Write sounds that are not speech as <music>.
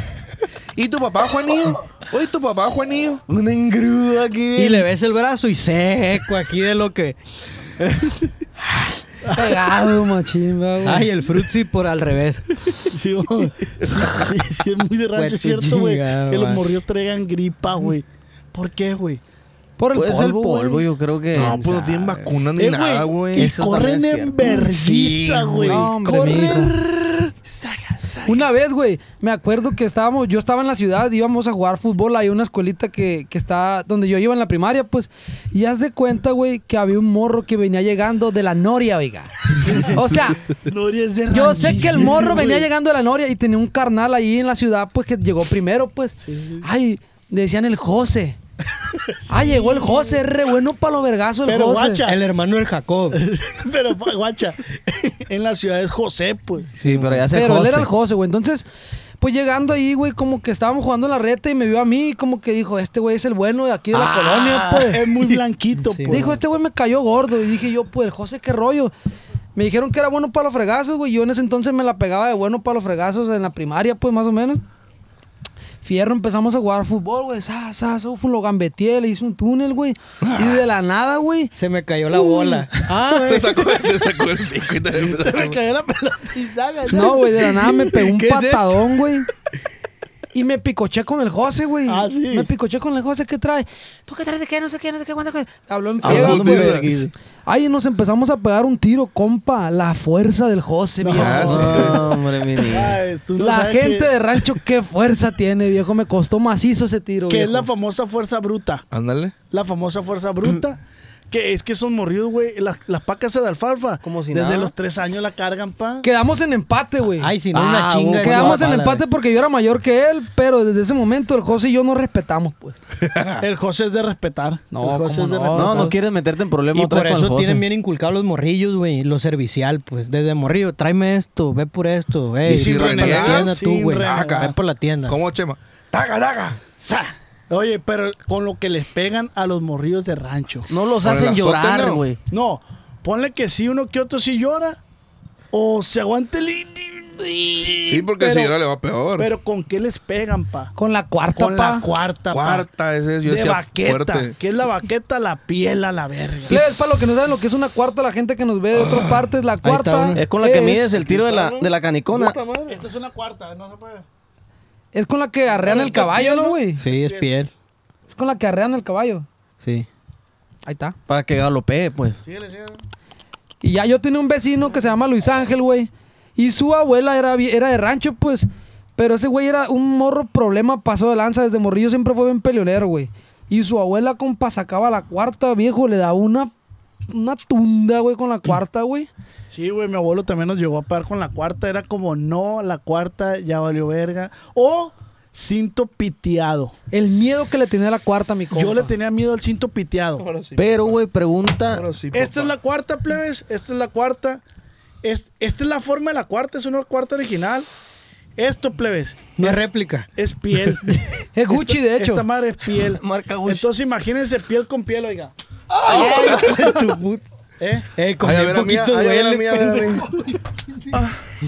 ¿Y tu papá, Juanillo? Oye, ¿tu papá, Juanillo? Un engrudo aquí. Y le ves el brazo y seco aquí de lo que. Pegado, machimba, güey. Ay, el frutzi por al <laughs> revés. Sí, güey. Sí, sí, es muy de rancho, es cierto, güey. Chingado, Que los madre. morrios traigan gripa, güey. ¿Por qué, güey? Por Pues el Puede polvo. ser polvo, güey. yo creo que. No, pues no tienen vacuna ni Eh, nada, Y güey. Eso corren también es en cierto. vergüenza, güey. No, hombre, corren. Una vez, güey, me acuerdo que estábamos, yo estaba en la ciudad, íbamos a jugar fútbol, hay una escuelita que, que está donde yo iba en la primaria, pues, y haz de cuenta, güey, que había un morro que venía llegando de la Noria, <laughs> oiga. O sea, Noria es de yo sé que el morro ranchillo, venía güey. llegando de la Noria y tenía un carnal ahí en la ciudad, pues, que llegó primero, pues. Ay, le decían el José. Ah, llegó el José, es re bueno para los vergazos el Pero José. guacha. El hermano del Jacob. <laughs> Pero, guacha, en la ciudad es José, pues. Sí, pero ya se Pero él era el José, José. güey. Entonces, pues llegando ahí, güey, como que estábamos jugando en la reta y me vio a mí y como que dijo, este güey es el bueno de aquí de la colonia, pues. Es muy blanquito, Sí, pues. Dijo, este güey me cayó gordo. Y dije yo, pues, el José, qué rollo. Me dijeron que era bueno para los fregazos, güey. Yo en ese entonces me la pegaba de bueno para los fregazos en la primaria, pues, más o menos. Fierro, empezamos a jugar fútbol, güey. Sa, sa, sa, lo gambeteé, le hice un túnel, güey. Y de la nada, güey. Se me cayó la bola. Uh. Ah, Se sacó, se sacó el pico y también empezó Se a- me <laughs> cayó la pelota y saca. <laughs> No, güey, de la nada me pegó un ¿Qué es esto? patadón, güey. Y me picoché con el José, güey. Ah, sí. Me picoché con el José, ¿qué trae? ¿Por qué traes de qué? No sé qué, no sé qué, cuánto. qué? Habló en Ah, friega. puta, güey. Ay, nos empezamos a pegar un tiro, compa. La fuerza del José, Ah, viejo. No, hombre, mi niño. Ay, Ah, tú no la sabes gente que, de rancho, qué fuerza tiene, viejo. Me costó macizo ese tiro, que es viejo. la famosa fuerza bruta. Ándale. La famosa fuerza bruta. Mm. Que es que son morridos, güey. Las, las pacas de alfalfa. Como si Desde nada. los tres años la cargan, pa. Quedamos en empate, güey. Ay, si no, una Ah, chinga. hubo- Quedamos en Guapala, empate güey. porque yo era mayor que él, pero desde ese momento el José y yo nos respetamos, pues. El José es de respetar. No, el José cómo no. No, no quieres meterte en problemas Y otra por vez con eso José. tienen bien inculcados los morrillos, güey. Lo servicial, pues. Desde morrillo, tráeme esto, ve por esto. Ey, Y ve sin por la renegar, tienda sin tú, güey. renegar. Ve por la tienda. ¿Cómo, Chema? ¡Taca, taca! Oye, pero con lo que les pegan a los morridos de rancho. No los Con el hacen azote, llorar, no. güey. No, ponle que sí, uno que otro sí llora. O se aguante el. Sí, Sí, porque si ahora le va peor. Pero ¿con qué les pegan, pa? Con la cuarta, Con pa. la cuarta, pa. Cuarta, ese es, yo de decía vaqueta. fuerte. ¿Qué es la vaqueta? La piel a la verga. Plebes, para los que no saben lo que es una cuarta, la gente que nos ve de Ah. otras partes, la cuarta. Es con la que mides el tiro de la, de la canicona. Esta es una cuarta, no se puede. Es con la que arrean el Esta es caballo, piel, ¿no, ¿no? güey? Sí, es piel. Es con la que arrean el caballo. Sí. Ahí está. Para que galopee, pues. Síguele, síguele. Y ya yo tenía un vecino que se llama Luis Ángel, güey. Y su abuela era, vi- era de rancho, pues. Pero ese güey era un morro problema, pasó de lanza. Desde morrillo siempre fue bien peleonero, güey. Y su abuela, compa, sacaba la cuarta, viejo. Le daba una, una tunda, güey, con la cuarta, güey. Sí, güey, mi abuelo también nos llegó a pegar con la cuarta. Era como, no, la cuarta ya valió verga. O cinto piteado. El miedo que le tenía a la cuarta, mi compa. Yo le tenía miedo al cinto piteado. Pero, güey, pregunta. Ahora sí, Esta papá. es la cuarta, plebes. Esta es la cuarta. Es- esta es la forma de la cuarta. Es una cuarta original. Esto, plebes. No es réplica. Es <laughs> piel. Es Gucci, Esta- de hecho. Esta madre es <laughs> piel. Marca Gucci. Entonces imagínense piel con piel, oiga. ¿Eh? Eh, con Ay, a un ver, a mí, poquito ay, a ver, a duele, mí, a ver, a mí. pendejo.